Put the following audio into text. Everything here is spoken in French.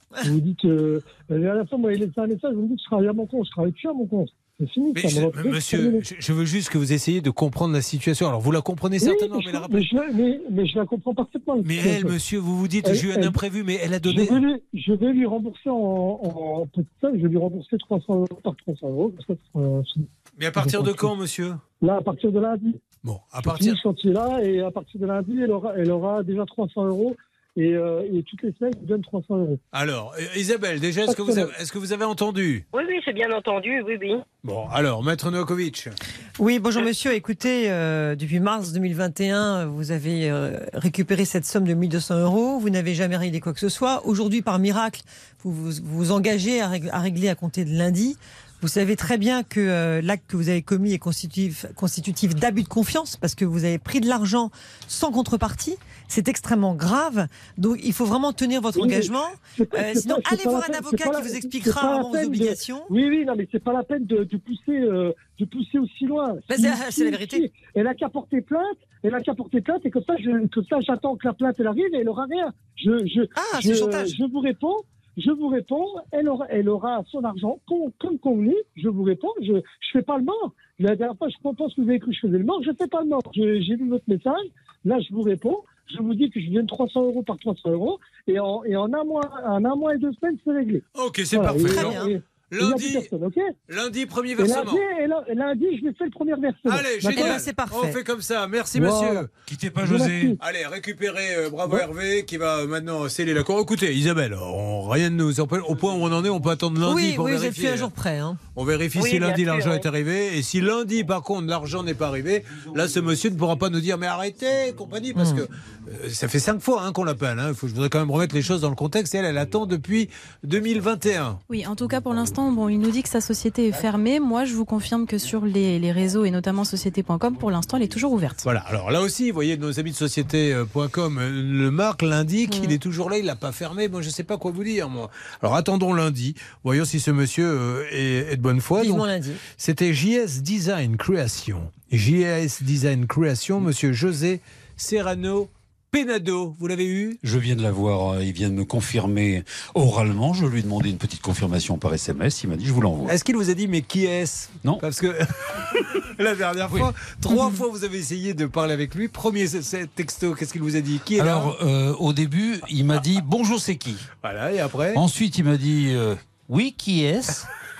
Vous vous dites, euh, la dernière fois, moi, il laissé un message, vous me dites que je travaille à mon compte. Je travaille plus à mon compte. C'est fini. Mais je- monsieur, je, je veux juste que vous essayiez de comprendre la situation. Alors vous la comprenez Oui, certainement, mais, mais, je, la mais, la- mais, mais je la comprends parfaitement. Mais elle, monsieur, vous vous dites, j'ai eu un imprévu, mais elle a donné. Je vais, lui, je vais lui rembourser en, en, en petit je vais lui rembourser 300 euros par 300 euros. Mais à partir de quand, monsieur? Là, à partir de lundi. Bon, à partir. ce chantier-là et à partir de lundi, elle aura, elle aura déjà 300 euros et, euh, et toutes les semaines, il me donne 300 euros. Alors, euh, Isabelle, déjà, est-ce que, vous avez, est-ce que vous avez entendu? Oui, oui, j'ai bien entendu, oui, oui. Bon, alors, Maître Novakovic. Oui, bonjour monsieur. Écoutez, euh, depuis mars 2021, vous avez euh, récupéré cette somme de 1200 euros. Vous n'avez jamais réglé quoi que ce soit. Aujourd'hui, par miracle, vous vous, engagez à régler à compter de lundi. Vous savez très bien que euh, l'acte que vous avez commis est constitutif, constitutif d'abus de confiance parce que vous avez pris de l'argent sans contrepartie. C'est extrêmement grave. Donc, il faut vraiment tenir votre Oui, engagement. Euh, sinon, pas- allez voir un peine- avocat qui la- vous expliquera vraiment vos de- obligations. Oui, oui, non, mais c'est pas la peine de, de pousser, euh, de pousser aussi loin. Bah, c'est- la vérité. Elle a qu'à porter plainte, elle a qu'à porter plainte, et comme ça, j'attends que la plainte elle arrive et elle aura rien. Je, je, Ah, je, c'est chantage. je vous réponds. Je vous réponds, elle aura, elle aura son argent com- comme convenu. Je vous réponds, je ne fais pas le mort. La dernière fois, je pense que vous avez cru que je faisais le mort. Je ne fais pas le mort. J'ai vu votre message. Là, je vous réponds. Je vous dis que je donne 300 euros par 300 euros. Et en, et en, un, mois, en un mois et deux semaines, c'est réglé. Ok, c'est Voilà, parfait. et- Lundi, personne, ok lundi, premier et versement. lundi, et la- lundi, je vais faire le premier versement. Allez, génial. c'est parfait. On fait comme ça. Merci, Voilà. monsieur. Quittez pas Merci. José. Allez, récupérez euh, Bravo Hervé qui va maintenant sceller l'accord. Écoutez, Isabelle, on, rien ne nous empêche. Au point où on en est, on peut attendre lundi oui, pour oui, vous êtes vérifier. plus un jour près. Hein. On vérifie Oui, si lundi l'argent oui. est arrivé. Et si lundi, par contre, l'argent n'est pas arrivé, là, ce monsieur ne pourra pas nous dire Mais arrêtez, compagnie, parce Hmm. que euh, ça fait cinq fois hein, qu'on l'appelle. Hein. Il faut, je voudrais quand même remettre les choses dans le contexte. Et elle, elle attend depuis 2021. Oui, en tout cas pour l'instant, bon, il nous dit que sa société est fermée. Moi, je vous confirme que sur les, les réseaux et notamment société.com, pour l'instant, elle est toujours ouverte. Voilà, alors là aussi, vous voyez, nos amis de société.com euh, le marque lundi qu'il Mm. est toujours là, il l'a pas fermé. Moi, je sais pas quoi vous dire, moi. Alors attendons lundi, voyons si ce monsieur euh, est, est de bonne foi. Donc, lundi. C'était JS Design Création. JS Design Création, monsieur José Serrano Penado. Vous l'avez eu? Je viens de l'avoir, euh, il vient de me confirmer oralement. Je lui ai demandé une petite confirmation par SMS. Il m'a dit je vous l'envoie. Est-ce qu'il vous a dit, mais qui est-ce? Non. Parce que la dernière fois, trois fois vous avez essayé de parler avec lui. Premier texto, qu'est-ce qu'il vous a dit? Qui est là? Alors, euh, au début, il m'a dit bonjour, c'est qui? Voilà, et après? Ensuite, il m'a dit euh, oui, qui est-ce?